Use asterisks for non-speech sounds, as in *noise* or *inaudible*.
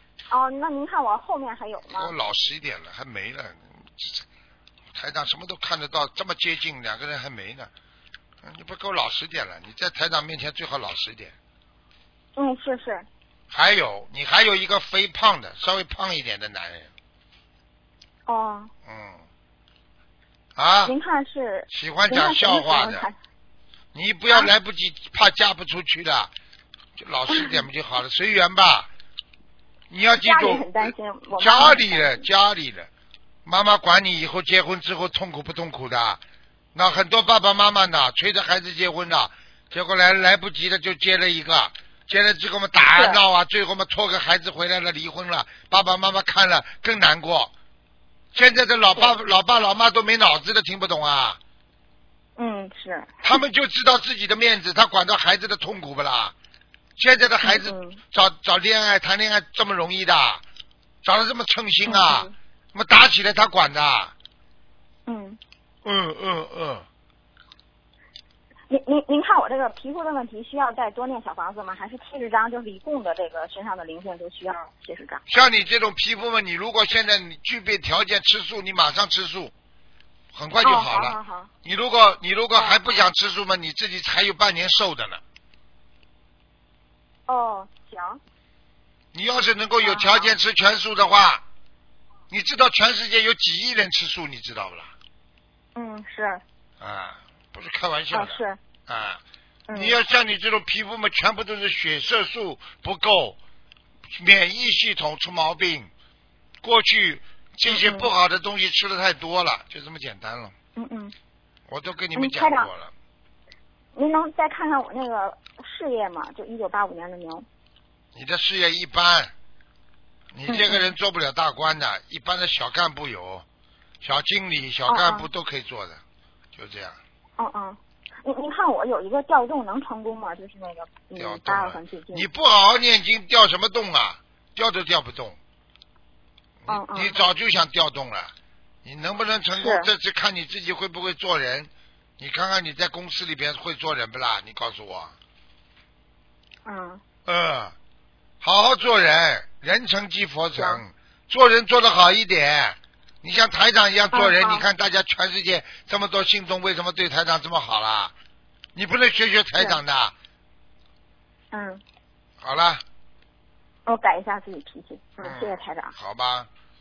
哦，那您看我后面还有吗我？老实一点了，还没了。台长什么都看得到，这么接近，两个人还没呢。嗯你不够老实点了，你在台长面前最好老实一点。嗯，是是，还有，你还有一个肥胖的，稍微胖一点的男人，哦，嗯，啊，您看是喜欢讲笑话您看什么时候的，才你不要来不及，怕嫁不出去的，就老实一点不就好了，随缘吧。你要记家里啊很住，呃担心，我妈家里人，家里人，妈妈管你以后结婚之后痛苦不痛苦的？那很多爸爸妈妈呢，催着孩子结婚呢，结果来来不及的就结了一个，结了之后嘛打啊是闹啊，最后嘛拖个孩子回来了，离婚了，爸爸妈妈看了更难过。现在的老爸老爸老妈都没脑子的，听不懂啊，嗯是， *laughs* 他们就知道自己的面子，他管到孩子的痛苦不啦？现在的孩子嗯嗯找找恋爱谈恋爱这么容易的，找的这么称心啊？嗯那么打起来他管的。嗯，嗯嗯嗯，您您您看我这个皮肤的问题，需要再多念小房子吗？还是七十张就是一共的这个身上的灵性就需要七十张？像你这种皮肤嘛，你如果现在你具备条件吃素，你马上吃素，很快就哦，好了。好好你如果你如果哦还不想吃素嘛，你自己还有半年瘦的呢。哦，行，你要是能够有条件吃全素的话，你知道全世界有几亿人吃素，你知道不啦？嗯是，啊，不是开玩笑啊的是，啊！嗯你要像你这种皮肤嘛，全部都是血色素不够，免疫系统出毛病，过去这些嗯嗯不好的东西吃的太多了，就这么简单了。嗯嗯，我都跟你嗯们讲台长过了，您能再看看我那个事业吗？就一九八五年的牛。你的事业一般，你这个嗯嗯人做不了大官的，一般的小干部有，小经理、小干部哦都可以做的，就这样。嗯嗯，您您看我有一个调动能成功吗？就是那个调嗯动八月啊份最近。你不好好念经，调什么动啊？调都调不动。你嗯嗯你早就想调动了，你能不能成功是？这次看你自己会不会做人。你看看你在公司里边会做人不啦？你告诉我。嗯嗯，好好做人，人成即佛成，做人做得好一点。你像台长一样做人，嗯好你看大家全世界这么多信众，为什么对台长这么好啦？你不能学学台长的。嗯，好了。我改一下自己脾气。嗯，嗯谢谢台长。好吧，